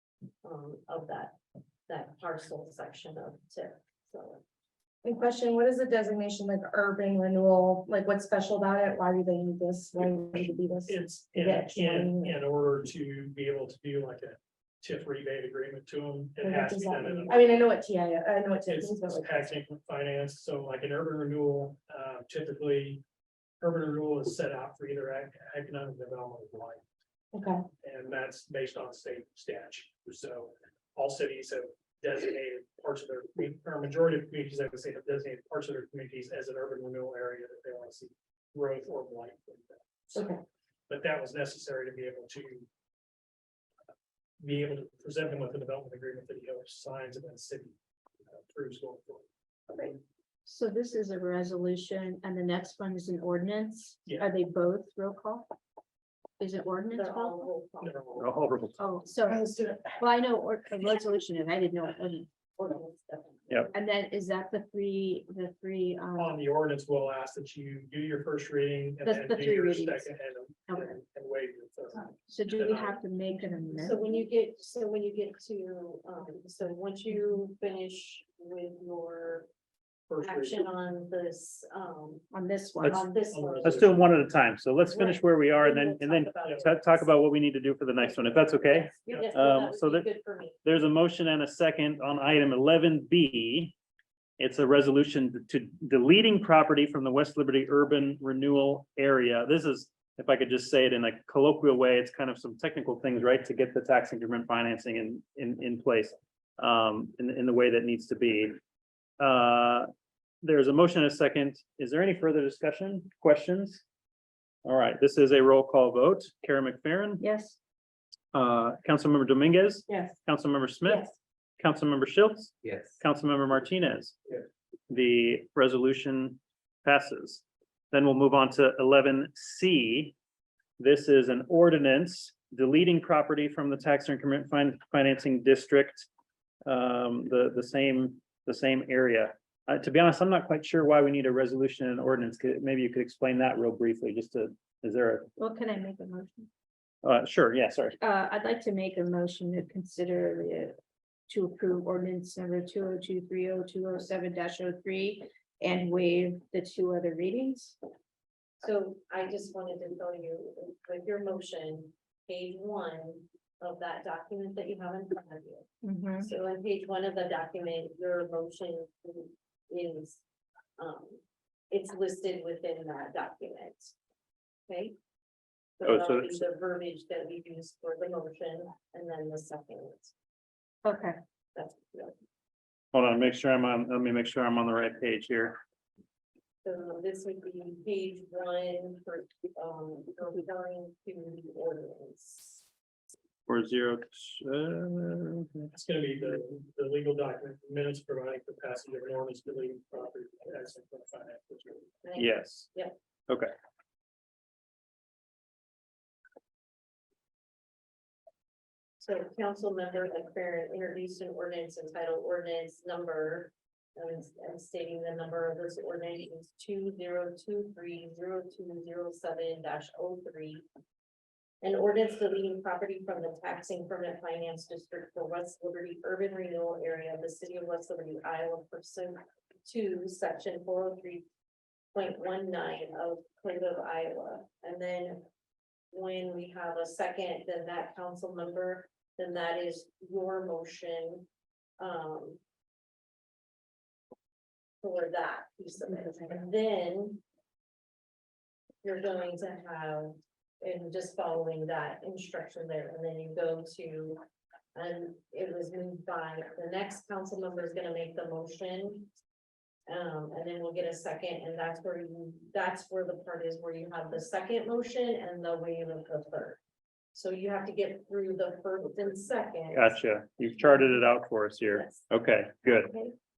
um, of that, that parcel section of TIF, so. And question, what is the designation like urban renewal? Like what's special about it? Why do they need this? Why do they need to be this? It's in, That's in, one. in order to be able to do like a TIF rebate agreement to them, it Like, what has to does be that done in mean? a I mean, I know what TI, I know what TIF It's means, but it's like. tax increment finance, so like an urban renewal, uh, typically. Urban renewal is set out for either ec- economic development or blight, Okay, and that's based on state statute, so. All cities have designated parts of their, commu- or majority of communities, I would say, have designated parts of their communities as an urban renewal area that they want to see growth or blight. So, okay, But that was necessary to be able to. uh, Be able to present them with a development agreement that he signs and then city uh, approves going forward. So this is a resolution and the next one is an ordinance? Yeah. Are they both roll call? Is it ordinance they're all call? roll call. Never mind. Oh, roll- Oh, sorry. let's do it. Well, I know or a resolution and I didn't know. it wasn't. ordinance, definitely. And then is that the three, the three, um, on the ordinance, we'll ask that you do your first reading and The- then the do three your second readings. and, okay. and and waive your third. so do we have to make an So amendment? when you get, so when you get to, um, so once you finish with your First reading. action on this, um, On this one, on this one. Let's do them one at a time. So let's finish Right. where we are and then, and then we'll talk about it. ta- talk about what we need to do for the next one, if that's okay. Yes, yes, Um, that would so be that- Good for me. There's a motion and a second on item eleven B. It's a resolution to deleting property from the West Liberty Urban Renewal Area. This is, if I could just say it in a colloquial way, it's kind of some technical things, right, to get the tax increment financing in, in, in place. Um, in, in the way that needs to be. Uh, there's a motion and a second. Is there any further discussion, questions? All right, this is a roll call vote. Kara McFerrin, yes, uh, Councilmember Dominguez, Yes. Councilmember Smith. Yes. Councilmember Schultz, Yes. Councilmember Martinez. Yes. The resolution passes. Then we'll move on to eleven C. This is an ordinance deleting property from the tax increment fin- financing district. Um, the, the same, the same area. Uh, to be honest, I'm not quite sure why we need a resolution and ordinance. Could- Maybe you could explain that real briefly, just to, is there well, can I make a motion? a, uh, sure, yeah, sorry. Uh, I'd like to make a motion to consider the, to approve ordinance number two oh two three oh two oh seven dash oh three and waive the two other readings. So I just wanted to tell you, with your motion, page one of that document that you have in front of you. Mhm. So on page one of the document, your motion is, um, it's listed within that document. Okay? So Oh, so that'll be it's- the verbiage that we use for the motion and then the second, Okay, that's, so Hold on, make sure I'm on, let me make sure I'm on the right page here. this would be page one for, um, referring to the ordinance. Four zero, uh, It's gonna be the, the legal document minutes providing the passage of an ordinance deleting property. as a finance district. And I yes. Yep. Okay. So council member McFerrin introduced an ordinance entitled ordinance number. um, I'm stating the number of this ordinance is two zero two three zero two zero seven dash oh three. An ordinance deleting property from the taxing permanent finance district for West Liberty Urban Renewal Area of the city of West Liberty, Iowa pursuant to section four oh three point one nine of Code of Iowa. And then when we have a second, then that council member, then that is your motion. um, For that piece of it, and then. You're going to have, and just following that instruction there, and then you go to. And it was moved by, the next council member is gonna make the motion. Um, and then we'll get a second, and that's where you, that's where the part is where you have the second motion and the wave of the third. So you have to get through the first and second. Gotcha. You've charted it out for us here. Yes. Okay, good. Okay.